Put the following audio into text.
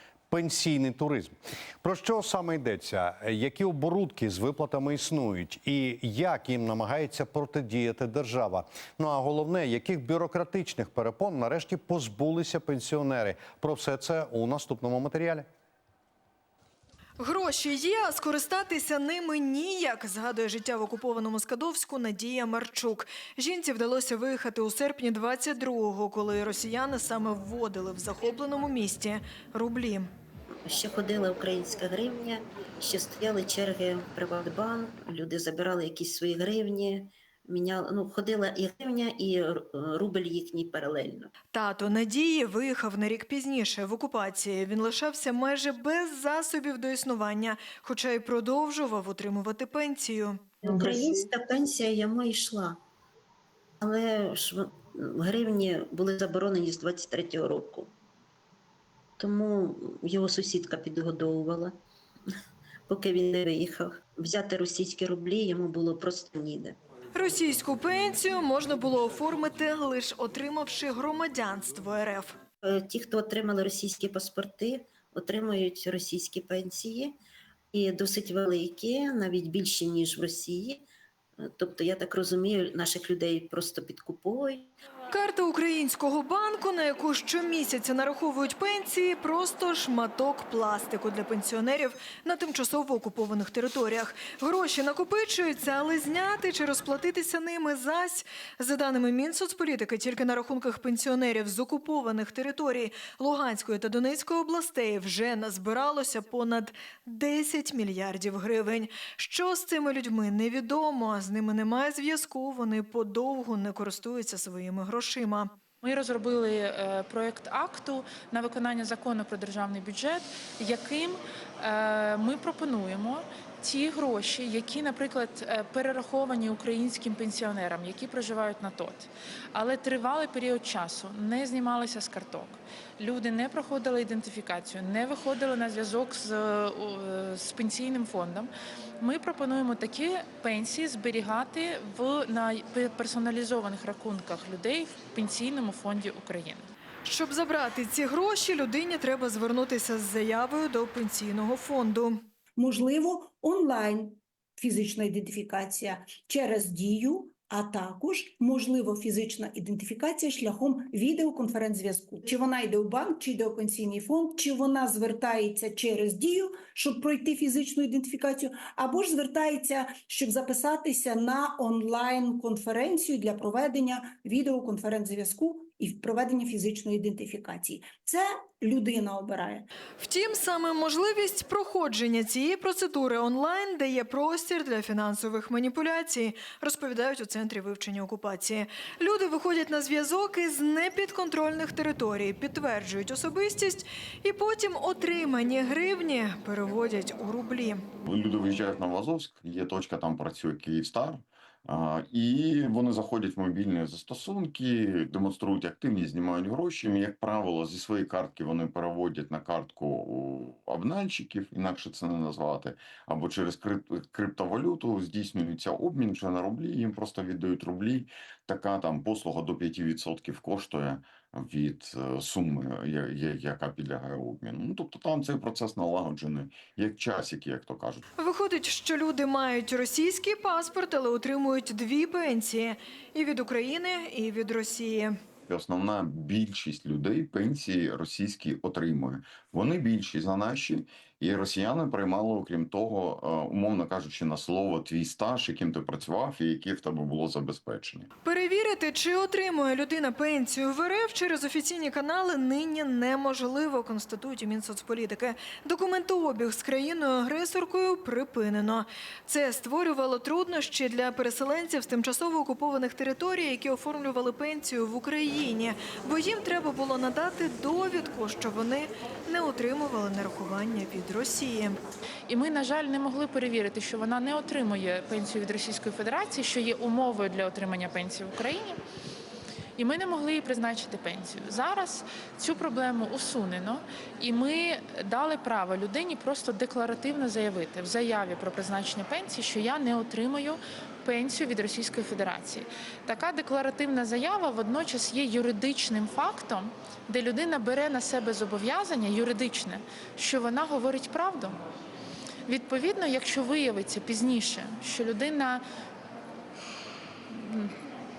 Пенсійний туризм. Про що саме йдеться? Які оборудки з виплатами існують, і як їм намагається протидіяти держава? Ну а головне, яких бюрократичних перепон нарешті позбулися пенсіонери? Про все це у наступному матеріалі. Гроші є, а скористатися ними ніяк, згадує життя в окупованому Скадовську Надія Марчук. Жінці вдалося виїхати у серпні 22-го, коли росіяни саме вводили в захопленому місті рублі. Ще ходила українська гривня, ще стояли черги в Приватбанк, люди забирали якісь свої гривні, міняли, ну, ходила і гривня, і р- рубль їхній паралельно. Тато Надії виїхав на рік пізніше в окупації. Він лишався майже без засобів до існування, хоча й продовжував отримувати пенсію. Українська пенсія йому йшла, але ж гривні були заборонені з 23-го року. Тому його сусідка підгодовувала, поки він не виїхав. Взяти російські рублі йому було просто ніде. Російську пенсію можна було оформити лише отримавши громадянство РФ. Е, Ті, хто отримали російські паспорти, отримують російські пенсії і досить великі, навіть більші ніж в Росії. Тобто, я так розумію, наших людей просто підкуповують. Карта українського банку, на яку щомісяця нараховують пенсії, просто шматок пластику для пенсіонерів на тимчасово окупованих територіях. Гроші накопичуються, але зняти чи розплатитися ними зась. За даними Мінсоцполітики, тільки на рахунках пенсіонерів з окупованих територій Луганської та Донецької областей вже назбиралося понад 10 мільярдів гривень. Що з цими людьми невідомо. З ними немає зв'язку. Вони подовго не користуються своїми грошима. Ми розробили е, проект акту на виконання закону про державний бюджет, яким е, ми пропонуємо ті гроші, які, наприклад, е, перераховані українським пенсіонерам, які проживають на ТОТ, але тривалий період часу не знімалися з карток. Люди не проходили ідентифікацію, не виходили на зв'язок з, е, з пенсійним фондом. Ми пропонуємо такі пенсії зберігати в на персоналізованих рахунках людей в пенсійному фонді України. Щоб забрати ці гроші, людині треба звернутися з заявою до пенсійного фонду. Можливо, онлайн фізична ідентифікація через дію, а також можливо фізична ідентифікація шляхом відеоконференц-зв'язку. Чи вона йде у банк, чи йде у пенсійний фонд, чи вона звертається через дію, щоб пройти фізичну ідентифікацію, або ж звертається, щоб записатися на онлайн конференцію для проведення відеоконференц-зв'язку і проведення фізичної ідентифікації. Це людина обирає. Втім, саме можливість проходження цієї процедури онлайн дає простір для фінансових маніпуляцій, розповідають у центрі вивчення окупації. Люди виходять на зв'язок із непідконтрольних територій, підтверджують особистість і потім отримані гривні переводять у рублі. Люди виїжджають на Вазовськ, є точка, там працює Київстар. І вони заходять в мобільні застосунки, демонструють активність, знімають гроші. Як правило, зі своєї картки вони переводять на картку у обнальщиків, інакше це не назвати, або через крип- криптовалюту здійснюється обмін вже на рублі. Їм просто віддають рублі. Така там послуга до 5% коштує від е, суми, яка підлягає обміну. Ну тобто там цей процес налагоджений як часики, як то кажуть. Виходить, що люди мають російський паспорт, але отримують дві пенсії і від України, і від Росії. І Основна більшість людей пенсії російські отримує. Вони більші за наші, і росіяни приймали, окрім того, е, умовно кажучи, на слово твій стаж, яким ти працював, і яке в тебе було забезпечення. Перевірити, чи отримує людина пенсію в РФ через офіційні канали нині неможливо, констатують у Мінсоцполітики. Документообіг з країною-агресоркою припинено. Це створювало труднощі для переселенців з тимчасово окупованих територій, які оформлювали пенсію в Україні, бо їм треба було надати довідку, що вони не отримували нарахування від Росії. І ми, на жаль, не могли перевірити, що вона не отримує пенсію від Російської Федерації, що є умовою для отримання пенсії в Україні. І ми не могли їй призначити пенсію. Зараз цю проблему усунено, і ми дали право людині просто декларативно заявити в заяві про призначення пенсії, що я не отримаю пенсію від Російської Федерації. Така декларативна заява водночас є юридичним фактом, де людина бере на себе зобов'язання юридичне, що вона говорить правду. Відповідно, якщо виявиться пізніше, що людина